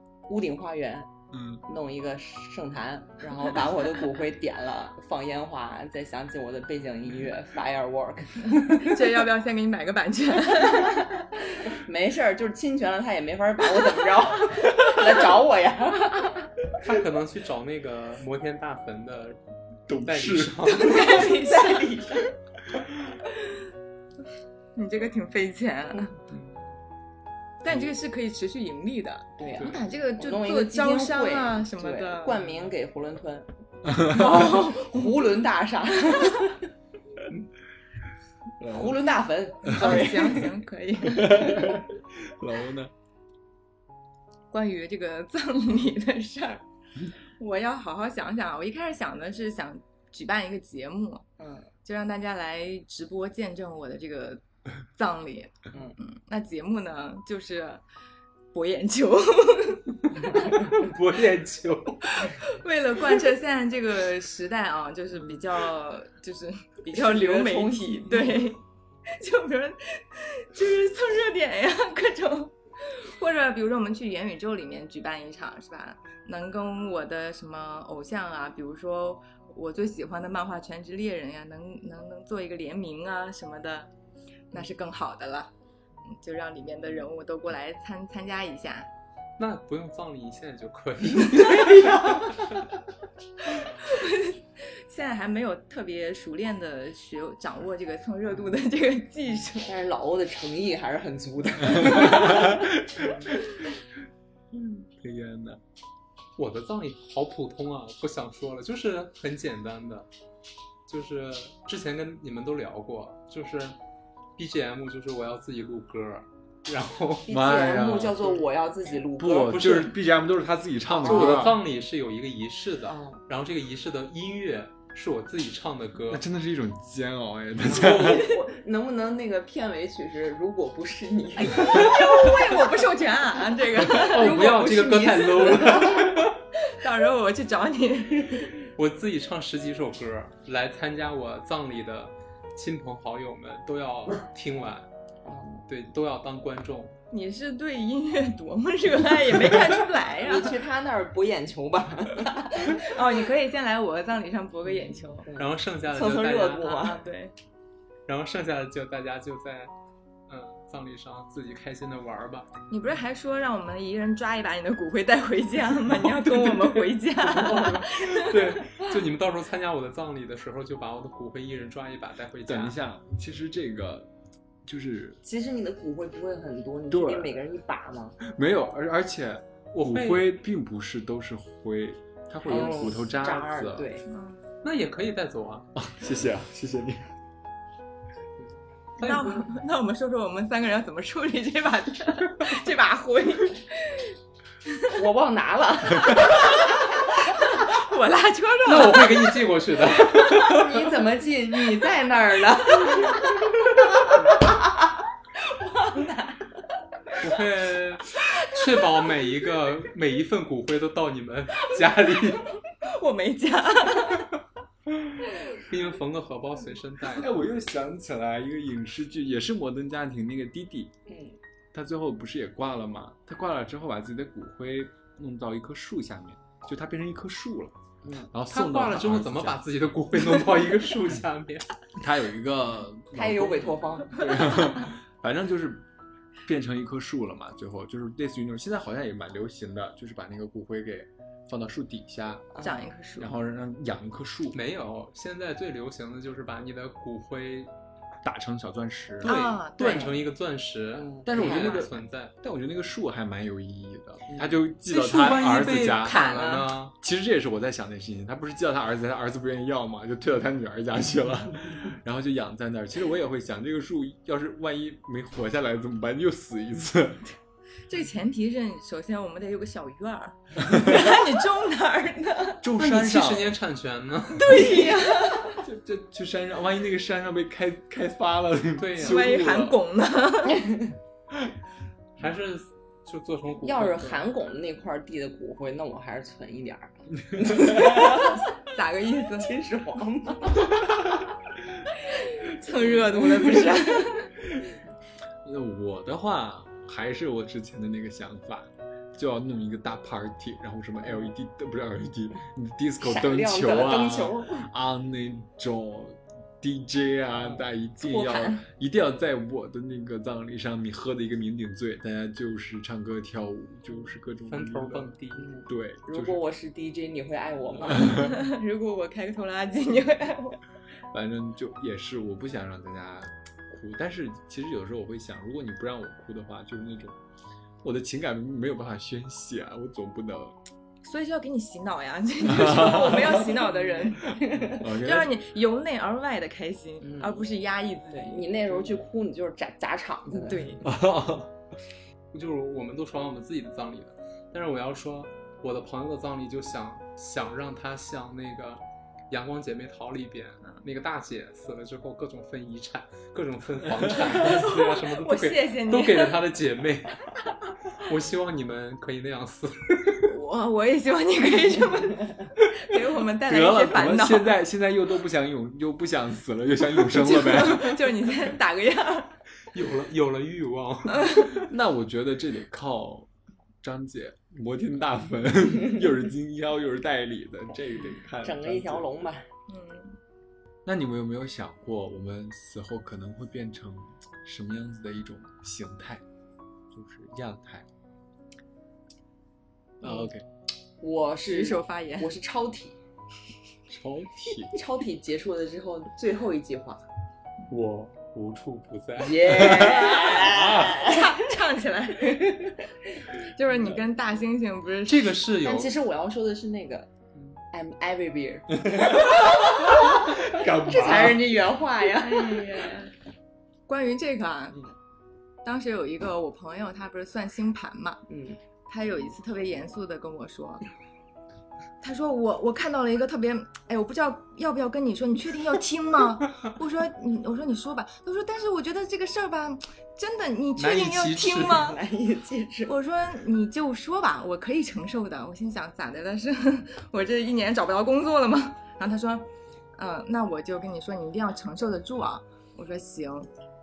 屋顶花园嗯，弄一个圣坛，然后把我的骨灰点了，放烟花，再想起我的背景音 乐 firework。 这要不要先给你买个版权？ 没事儿，就是侵权了，他也没法把我怎么着，来找我呀。 他可能去找那个摩天大坟的董代理事 商。在理上，你这个挺费钱啊、嗯 但你这个是可以持续盈利的。对啊呀、你把这个嗯我就弄一做个基金招商会啊什么对的，冠名给囫囵 吞，哦囫囵大厦， 囫囵大坟。哦，行行可以。 老欧呢？关于这个葬礼的事儿，我要好好想想。啊我一开始想的是想举办一个节目，嗯就让大家来直播见证我的这个葬礼。嗯，嗯，那节目呢，就是博眼球。 博眼球，为了贯彻现在这个时代啊，就是比较就是比较视觉流媒冲击，体对， 就比如就是蹭热点呀，各种，或者比如说我们去元宇宙里面举办一场，是吧？能跟我的什么偶像啊，比如说我最喜欢的漫画《全职猎人》呀，能能能做一个联名啊什么的，那是更好的了。嗯就让里面的人物都过来参参加一下， 那不用葬礼，现在就可 以。现在还没有特别熟练的学掌握这个蹭热度的这个技术。 但是老欧的诚意还是很足的。天哪！我的葬礼好普通啊，不想说了，就是很简单的，就是之前跟你们都聊过，就是 BGM 就是我要自己录歌儿，然后妈呀 BGM 叫做我要自己录歌，不，不就是是 BGM 都是他自己唱的就我歌的。葬礼是有一个仪式的， 嗯然后这个仪式的音乐是我自己唱的歌那，真的是一种煎熬哎！大我家我能不能那个片尾曲是如果不是 你？哎 对，哦我不授权啊，这个 哦不要这个歌太 low 了， 到时候我去找你。我自己唱十几首歌儿来参加我葬礼的亲朋好友们都要听完，对，都要当观众。你是对音乐多么热爱，也没看出来啊呀、你去他那儿博眼球吧， 哦，你可以先来我的葬礼上博个眼球。然后剩下的蹭就蹭大热家度啊哇啊，对，然后剩下的就大家就在嗯葬礼上自己开心的玩儿吧。你不是还说让我们一人抓一把你的骨灰带回家吗？你要跟我们回 家，对，就你们到时候参加我的葬礼的时候，就把我的骨灰一人抓一把带回家。等一，下，其实这个就是其实你的骨灰不会很多，你对确定每个人一把吗？没有，而而且我骨会灰并不是都是灰，它会有还骨头哦渣渣儿子。，对，那也可以带走啊。谢谢啊，谢谢你。但那是我那我们说说我们三个人要怎么处理这把 这把灰，我忘拿了，我拉车上那我会给你寄过去的。 你怎么进？你在那儿呢？我会确保每一个每一份骨灰都到你们家里，我没家，给你们缝个荷包随身带。哎，我又想起来一个影视剧，也是《摩登家庭》那个弟弟，嗯，他最后不是也挂了吗？他挂了之后，把自己的骨灰弄到一棵树下面，就他变成一棵树了。嗯，然后他送到挂了之后儿子怎么家把自己的骨灰弄到一个树下面？ 他有一个，他也有委托方， 反正就是变成一棵树了嘛。最后就是类似于那种，现在好像也蛮流行的，就是把那个骨灰给放到树底下，长一棵树，然后让养一棵树，没有，现在最流行的就是把你的骨灰打成小钻石。对啊对锻成一个钻石嗯，但是我觉得那让它个存在。但我觉得那个树还蛮有意义的嗯，他就寄这到树他万儿一子被家。砍了呢？其实这也是我在想的事情，他不是寄到他儿子家，他儿子不愿意要嘛，就退到他女儿家去了，嗯 然后就养在那儿。其实我也会想，这个树要是万一没活下来怎么办？又死一次。这个前提是，首先我们得有个小院儿， 看你种哪儿呢？ 种那山你七上，十年产权 呢？对呀，就就去山上，万一那个山上被开开发了，对呀修万一路含了汞呢？还是就做成骨灰？要是韩拱那块地的骨灰，那我还是存一点儿， 咋个意思？秦始皇嘛。蹭热度了不是？啊那我的话还是我之前的那个想法，就要弄一个大 party，然后什么 LED 呃不是 LED，你 disco 闪灯亮球的啊，灯球啊那种 DJ 啊，哦大家一定托要盘一定要在我的那个葬礼上面喝的一个酩酊醉，大家就是唱歌跳舞，就是各种分头娱乐蹦迪。嗯对，如就果是我是 DJ，你会爱我吗？ 如果我开个拖拉机，你会爱我？反正就也是，我不想让大家哭，但是其实有时候我会想，如果你不让我哭的话，就是那种我的情感没有办法宣泄啊，我总不能， 所以就要给你洗脑 呀，这就是我们要洗脑的人，呃要让你由内而外的开心，嗯而不是压抑自对己。你那时候去哭，你就是砸砸场子。，对，就是我们都说完我们自己的葬礼了，但是我要说我的朋友的葬礼就想想让他像那个《阳光姐妹淘》里边那个大姐死了之后，各种分遗产，各种分房产、公司啊什么的我都谢给谢你，都给了她的姐妹。 我 希望你们可以那样死。我我也希望你可以这么给我们带来得一了，些怎烦么 恼。现在现在又都不想永又不想死了，又想永生了 呗？就是你先打个样，有了有了欲望，那我觉得这得靠张姐摩天大坟，又是金腰又是代理的，这个得看整个一条张姐。龙吧。嗯，那你们有没有想过，我们死后可能会变成什么样子的一种形态，就是样态？啊、嗯 o k 我举是手发言。我是超体，超体，超体结束了之后最后一句话，我无处不在。耶！ 唱唱 起来，就是你跟大猩猩不是这个是有但，其实我要说的是那个嗯。 I'm everywhere，干嘛？这才是人家原话哎呀。关于这个啊嗯，当时有一个我朋友，他不是算星盘嘛， 嗯，他有一次特别严肃的跟我说，他说我我看到了一个特别，哎，我不知道要不要跟你说，你确定要听吗？ 我说你我说你说吧，他说但是我觉得这个事儿吧，真的你确定要难以启齿听吗？难以启齿。我说你就说吧，我可以承受的。我心想咋的了？是 我这一年找不着工作了吗？然后他说，嗯、那我就跟你说，你一定要承受得住啊。我说行。